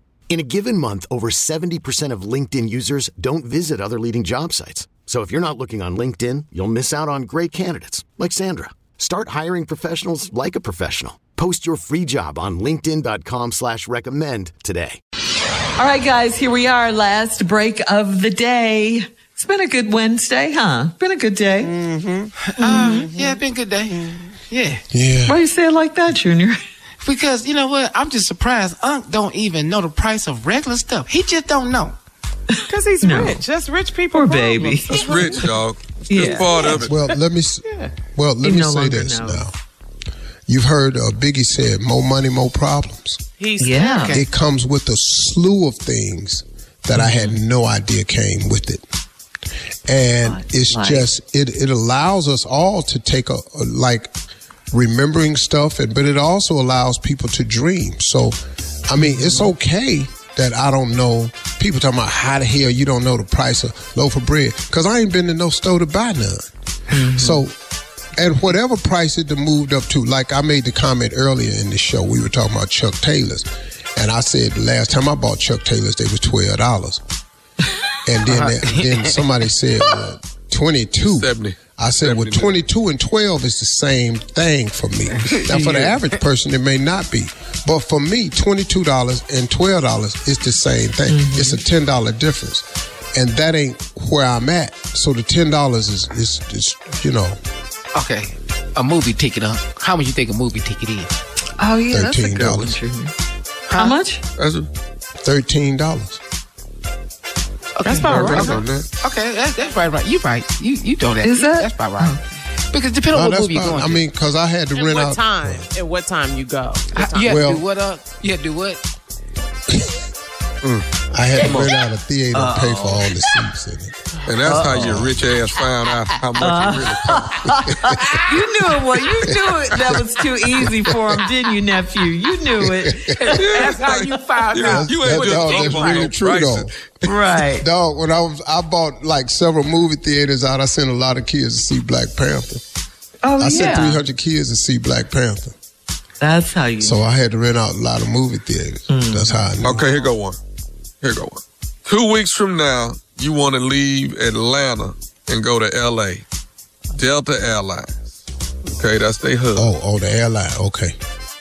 In a given month, over 70% of LinkedIn users don't visit other leading job sites. So if you're not looking on LinkedIn, you'll miss out on great candidates like Sandra. Start hiring professionals like a professional. Post your free job on linkedin.com slash recommend today. All right, guys, here we are. Last break of the day. It's been a good Wednesday, huh? Been a good day. Uh, yeah, it's been a good day. Mm-hmm. Yeah. Why you say it like that, Junior? Because you know what? I'm just surprised Unc don't even know the price of regular stuff. He just don't know. Because he's No. rich. That's rich people. Poor problems. baby. It's rich, dog. It's Yeah. part of it. Well, let me. s Well, let He me no say longer this knows. now. You've heard uh, Biggie said, "More money, more problems." He's Yeah. okay. It comes with a slew of things that I had no idea came with it, and it's Like- just it. It allows us all to take a, a like remembering stuff, and but it also allows people to dream. So, I mean, it's okay. That I don't know. People talking about how the hell you don't know the price of loaf of bread because I ain't been to no store to buy none. So, at whatever price it done moved up to, like I made the comment earlier in the show, we were talking about Chuck Taylors, and I said the last time I bought Chuck Taylors, they were twelve dollars, and then then somebody said well, twenty two. Seventy. I said, well, 22 and 12 is the same thing for me. Now, for the average person, it may not be. But for me, $22 and $12 is the same thing. It's a $10 difference. And that ain't where I'm at. So the $10 is, is, is you know, Okay. A movie ticket, Unc. How much you think a movie ticket is? Oh, yeah, that's a good one, $13. Junior. How much? That's a, $13. That's about I right. don't know that. Okay, that's, that's right, right. You right. You you know that. Is You- that- That's about right. Because depending Mm-hmm. No, on what that's movie you're fine. going I to. mean, because I had to And rent what out. time? And what time you go? What time? you have to Well- do what, Unc? You have to do what? I had to rent out a theater and pay for all the seats in it. And that's how your rich ass found out how much Uh-huh. it really cost. You knew it. Well, you knew it. That was too easy for him, didn't you, nephew? You knew it. That's how you found You, out. you That- ain't with dog, that's really true, though. Right. Dog, when I was, I bought like several movie theaters out. I sent a lot of kids to see Black Panther. Oh, I sent yeah. 300 kids to see Black Panther. That's how you. So I had to rent out a lot of movie theaters. That's how I knew. Okay, here go one. Here go one. Two weeks from now, you want to leave Atlanta and go to L.A. Delta Airlines. Okay, that's they hub. Oh, oh, the airline. Okay.